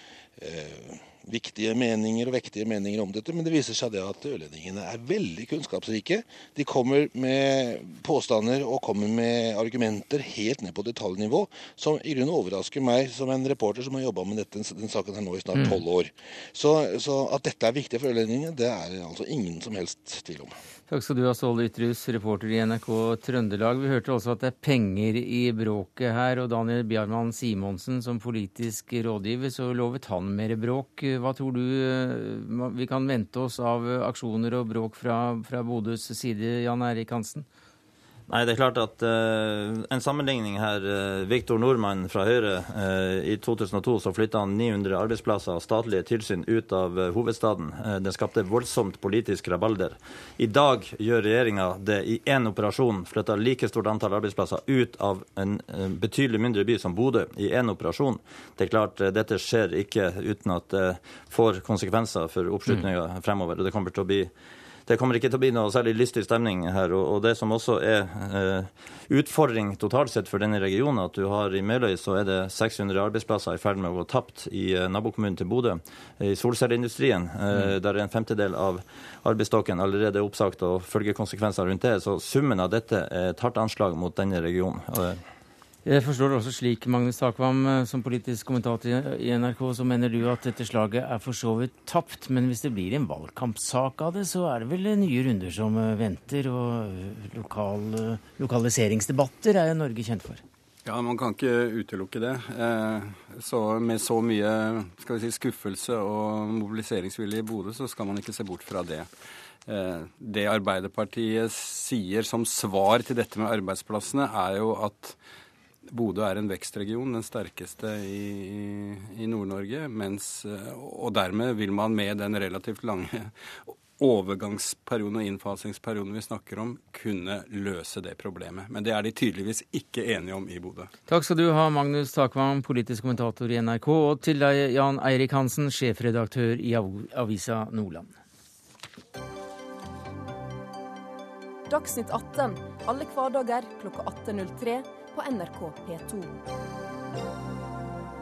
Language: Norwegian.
eh, viktige meninger og vektige meninger om dette, men det viser seg det at ørlendingene er veldig kunnskapsrike. De kommer med påstander og kommer med argumenter helt ned på detaljnivå, som i grunnen overrasker meg som en reporter som har jobba med dette, den saken her nå i snart mm. tolv år. Så, så, at dette er viktig for ørlendingene, det er altså ingen som helst tvil om. Takk skal du ha, Ståle Ytrhus, reporter i NRK Trøndelag. Vi hørte også at det er penger i bråket her, og Daniel Bjarmann Simonsen som politisk rådgiver, så lovet han mer bråk. Hva tror du eh, vi kan vente oss av aksjoner og bråk fra, fra Bodøs side, Jan Erik Hansen? Nei, det er klart at uh, En sammenligning her. Uh, Viktor Nordmann fra Høyre. Uh, I 2002 så flytta han 900 arbeidsplasser og statlige tilsyn ut av hovedstaden. det skapte voldsomt politisk rabalder. I dag gjør regjeringa det i én operasjon. Flytter like stort antall arbeidsplasser ut av en betydelig mindre by som Bodø i én operasjon. Det er klart, dette skjer ikke uten at det får konsekvenser for oppslutninga mm. fremover. og det kommer til å bli det kommer ikke til å bli noe særlig lystig stemning her. Og, det som også er eh, utfordring totalt sett for denne regionen, at du har i Meløy så er det 600 arbeidsplasser i ferd med å gå tapt i eh, nabokommunen til Bodø. I solcelleindustrien, eh, mm. der er en femtedel av arbeidsstokken allerede er oppsagt og følger konsekvenser rundt det. Så summen av dette er et hardt anslag mot denne regionen. Jeg forstår det også slik, Magnus Takvam, eh, som politisk kommentator i NRK, så mener du at dette slaget er for så vidt tapt. Men hvis det blir en valgkampsak av det, så er det vel nye runder som eh, venter. Og eh, lokal, lokaliseringsdebatter er jo Norge kjent for. Ja, man kan ikke utelukke det. Så med så mye si, skuffelse og mobiliseringsvilje i Bodø, så skal man ikke se bort fra det. Det Arbeiderpartiet sier som svar til dette med arbeidsplassene, er jo at Bodø er en vekstregion, den sterkeste i, i Nord-Norge. Og dermed vil man med den relativt lange overgangsperioden og innfasingsperioden vi snakker om, kunne løse det problemet. Men det er de tydeligvis ikke enige om i Bodø. Takk skal du ha, Magnus Takvam, politisk kommentator i NRK, og til deg, Jan Eirik Hansen, sjefredaktør i Avisa Nordland. Dagsnytt 18 alle hverdager klokka 18.03 på NRK P2.